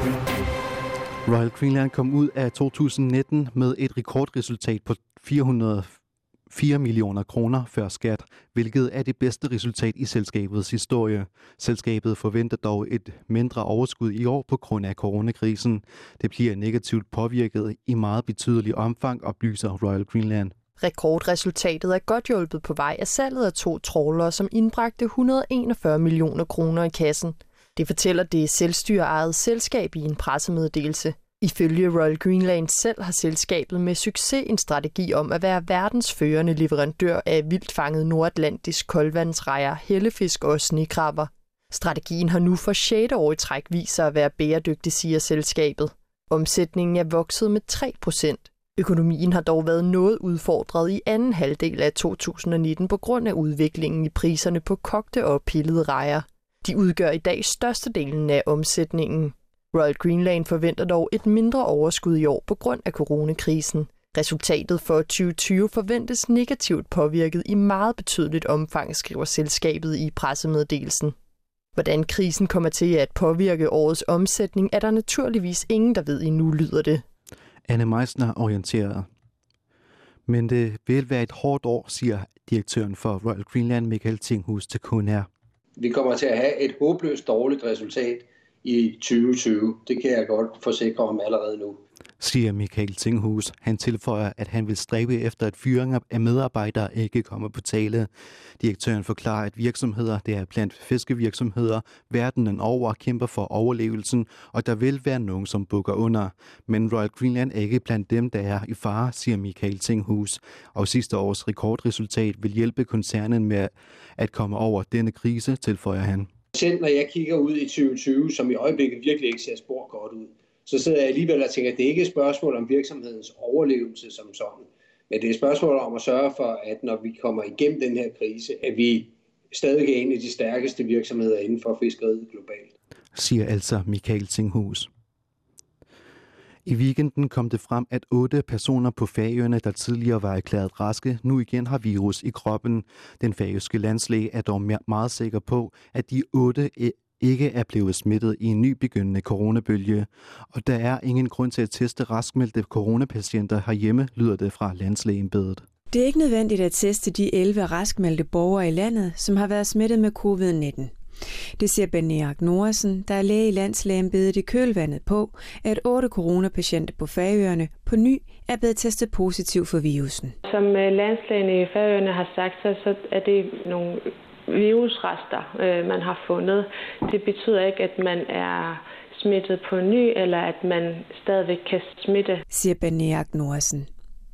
Royal Greenland kom ud af 2019 med et rekordresultat på 404 millioner kroner før skat, hvilket er det bedste resultat i selskabets historie. Selskabet forventer dog et mindre overskud i år på grund af coronakrisen. Det bliver negativt påvirket i meget betydelig omfang, oplyser Royal Greenland. Rekordresultatet er godt hjulpet på vej af salget af to trawlere, som indbragte 141 millioner kroner i kassen. Det fortæller det selvstyreejede selskab i en pressemeddelelse. Ifølge Royal Greenland selv har selskabet med succes en strategi om at være verdens førende leverandør af vildfanget nordatlantisk koldvandsrejer, hellefisk og snekrabber. Strategien har nu for 6. år i træk vist sig at være bæredygtig, siger selskabet. Omsætningen er vokset med 3 procent. Økonomien har dog været noget udfordret i anden halvdel af 2019 på grund af udviklingen i priserne på kogte og pillede rejer. De udgør i dag størstedelen af omsætningen. Royal Greenland forventer dog et mindre overskud i år på grund af coronakrisen. Resultatet for 2020 forventes negativt påvirket i meget betydeligt omfang, skriver selskabet i pressemeddelelsen. Hvordan krisen kommer til at påvirke årets omsætning, er der naturligvis ingen, der ved endnu, lyder det. Anne Meisner orienteret. Men det vil være et hårdt år, siger direktøren for Royal Greenland, Michael Tinghus til KNR. Vi kommer til at have et håbløst dårligt resultat i 2020. Det kan jeg godt forsikre om allerede nu siger Michael Tinghus. Han tilføjer, at han vil stræbe efter, at fyringer af medarbejdere ikke kommer på tale. Direktøren forklarer, at virksomheder, det er blandt fiskevirksomheder, verdenen over kæmper for overlevelsen, og der vil være nogen, som bukker under. Men Royal Greenland er ikke blandt dem, der er i fare, siger Michael Tinghus. Og sidste års rekordresultat vil hjælpe koncernen med at komme over denne krise, tilføjer han. Selv når jeg kigger ud i 2020, som i øjeblikket virkelig ikke ser spor godt ud, så sidder jeg alligevel og tænker, at det ikke er et spørgsmål om virksomhedens overlevelse som sådan, men det er et spørgsmål om at sørge for, at når vi kommer igennem den her krise, at vi stadig er en af de stærkeste virksomheder inden for fiskeriet globalt. Siger altså Michael Tinghus. I weekenden kom det frem, at otte personer på Færøerne, der tidligere var erklæret raske, nu igen har virus i kroppen. Den færøske landslæge er dog meget sikker på, at de otte ikke er blevet smittet i en ny begyndende coronabølge, og der er ingen grund til at teste raskmeldte coronapatienter herhjemme, lyder det fra landslægeembedet. Det er ikke nødvendigt at teste de 11 raskmeldte borgere i landet, som har været smittet med covid-19. Det siger Ben Erik Norsen, der er læge i landslægembedet i kølvandet på, at otte coronapatienter på Færøerne på ny er blevet testet positiv for virusen. Som øh, landslægen i Færøerne har sagt, så er det nogle virusrester, øh, man har fundet. Det betyder ikke, at man er smittet på ny, eller at man stadigvæk kan smitte. Siger Beneak Norsen.